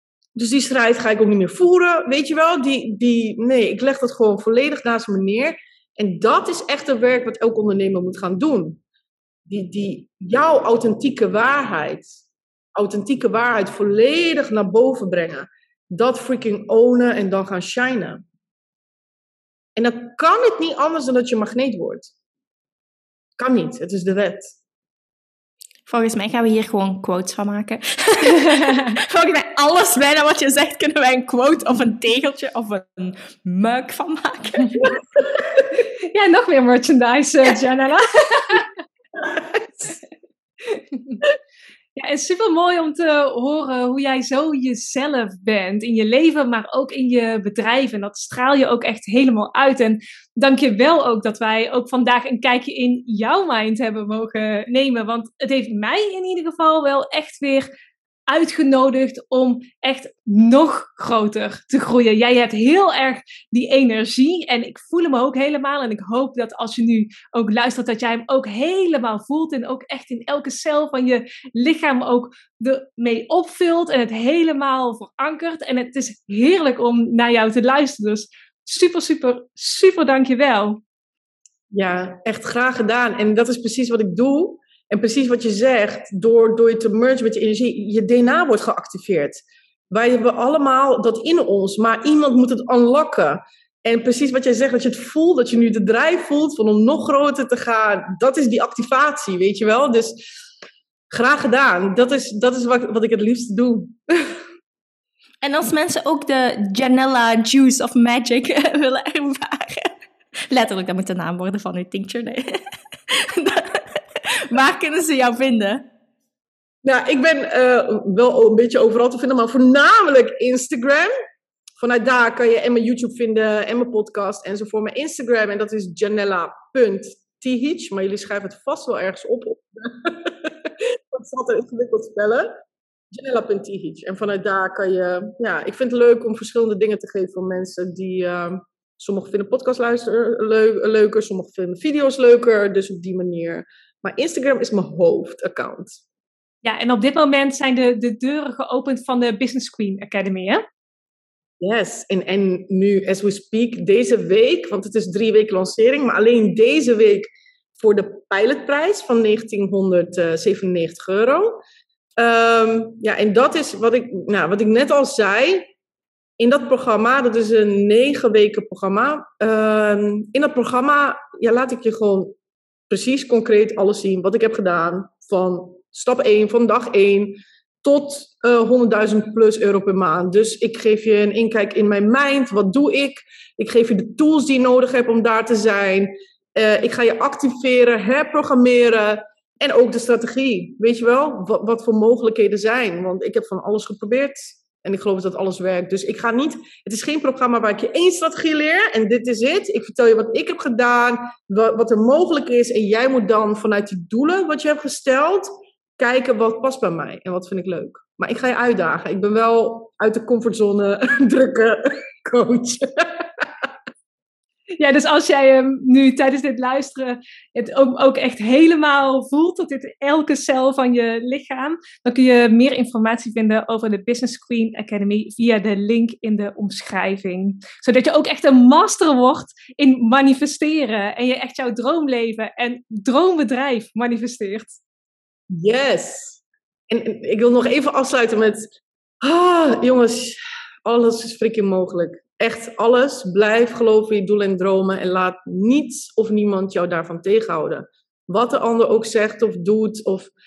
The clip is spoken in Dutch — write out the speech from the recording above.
Dus die strijd ga ik ook niet meer voeren, weet je wel. Die, die, nee, ik leg dat gewoon volledig naast me neer. En dat is echt het werk wat elk ondernemer moet gaan doen. Die, die, jouw authentieke waarheid, authentieke waarheid volledig naar boven brengen. Dat freaking ownen en dan gaan shinen. En dan kan het niet anders dan dat je magneet wordt. Kan niet, het is de wet. Volgens mij gaan we hier gewoon quotes van maken. Volgens mij alles bijna wat je zegt, kunnen wij een quote of een tegeltje of een mug van maken. ja, nog meer merchandise, uh, Janella. Ja, en super mooi om te horen hoe jij zo jezelf bent in je leven, maar ook in je bedrijf. En dat straal je ook echt helemaal uit. En dank je wel ook dat wij ook vandaag een kijkje in jouw mind hebben mogen nemen. Want het heeft mij in ieder geval wel echt weer uitgenodigd om echt nog groter te groeien. Jij hebt heel erg die energie en ik voel hem ook helemaal. En ik hoop dat als je nu ook luistert, dat jij hem ook helemaal voelt en ook echt in elke cel van je lichaam ook ermee opvult en het helemaal verankert. En het is heerlijk om naar jou te luisteren. Dus super, super, super dankjewel. Ja, echt graag gedaan. En dat is precies wat ik doe. En precies wat je zegt, door, door je te mergen met je energie, je DNA wordt geactiveerd. Wij hebben allemaal dat in ons, maar iemand moet het unlocken. En precies wat jij zegt, dat je het voelt, dat je nu de drijf voelt van om nog groter te gaan, dat is die activatie, weet je wel? Dus graag gedaan. Dat is, dat is wat, wat ik het liefst doe. En als mensen ook de Janella Juice of Magic willen ervaren. Letterlijk, dat moet de naam worden van uw tincture. Nee. Waar kunnen ze jou vinden? Nou, ik ben uh, wel een beetje overal te vinden, maar voornamelijk Instagram. Vanuit daar kan je en mijn YouTube vinden en mijn podcast enzovoort. Mijn Instagram, en dat is janella.thich. Maar jullie schrijven het vast wel ergens op. dat is altijd ingewikkeld spellen. Janella.thich. En vanuit daar kan je... Ja, ik vind het leuk om verschillende dingen te geven voor mensen die... Uh, sommigen vinden podcast luisteren leuker, sommigen vinden video's leuker. Dus op die manier maar Instagram is mijn hoofdaccount. Ja, en op dit moment zijn de, de deuren geopend van de Business Queen Academy, hè? Yes, en, en nu, as we speak, deze week, want het is drie weken lancering, maar alleen deze week voor de pilotprijs van 1997 euro. Um, ja, en dat is wat ik, nou, wat ik net al zei. In dat programma, dat is een negen weken programma. Um, in dat programma ja, laat ik je gewoon precies concreet alles zien wat ik heb gedaan. Van stap 1, van dag 1 tot uh, eh, 100.000 plus euro per maand. Dus ik geef je een inkijk in mijn mind. Wat doe ik? Ik geef je de tools die je nodig hebt om daar te zijn. Uh, ik ga je activeren, herprogrammeren. En ook de strategie. Weet je wel, wat voor mogelijkheden zijn. Want ik heb van alles geprobeerd. En ik geloof dat alles werkt. Dus ik ga niet. Het is geen programma waar ik je één strategie leer en dit is het. Ik vertel je wat ik heb gedaan, wat, er mogelijk is. En jij moet dan vanuit die doelen wat je hebt gesteld, kijken wat past bij mij en wat vind ik leuk. Maar ik ga je uitdagen. Ik ben wel uit de comfortzone drukke coach. Ja, dus als jij nu tijdens dit luisteren het ook, ook echt helemaal voelt, tot dit elke cel van je lichaam, dan kun je meer informatie vinden over de Business Queen Academy via de link in de omschrijving. Zodat je ook echt een master wordt in manifesteren en je echt jouw droomleven en droombedrijf manifesteert. Yes. En, ik wil nog even afsluiten met, ah, jongens, Alles is freaking mogelijk. Echt alles. Blijf geloven in je doelen en dromen. En laat niets of niemand jou daarvan tegenhouden. Wat de ander ook zegt of doet. Of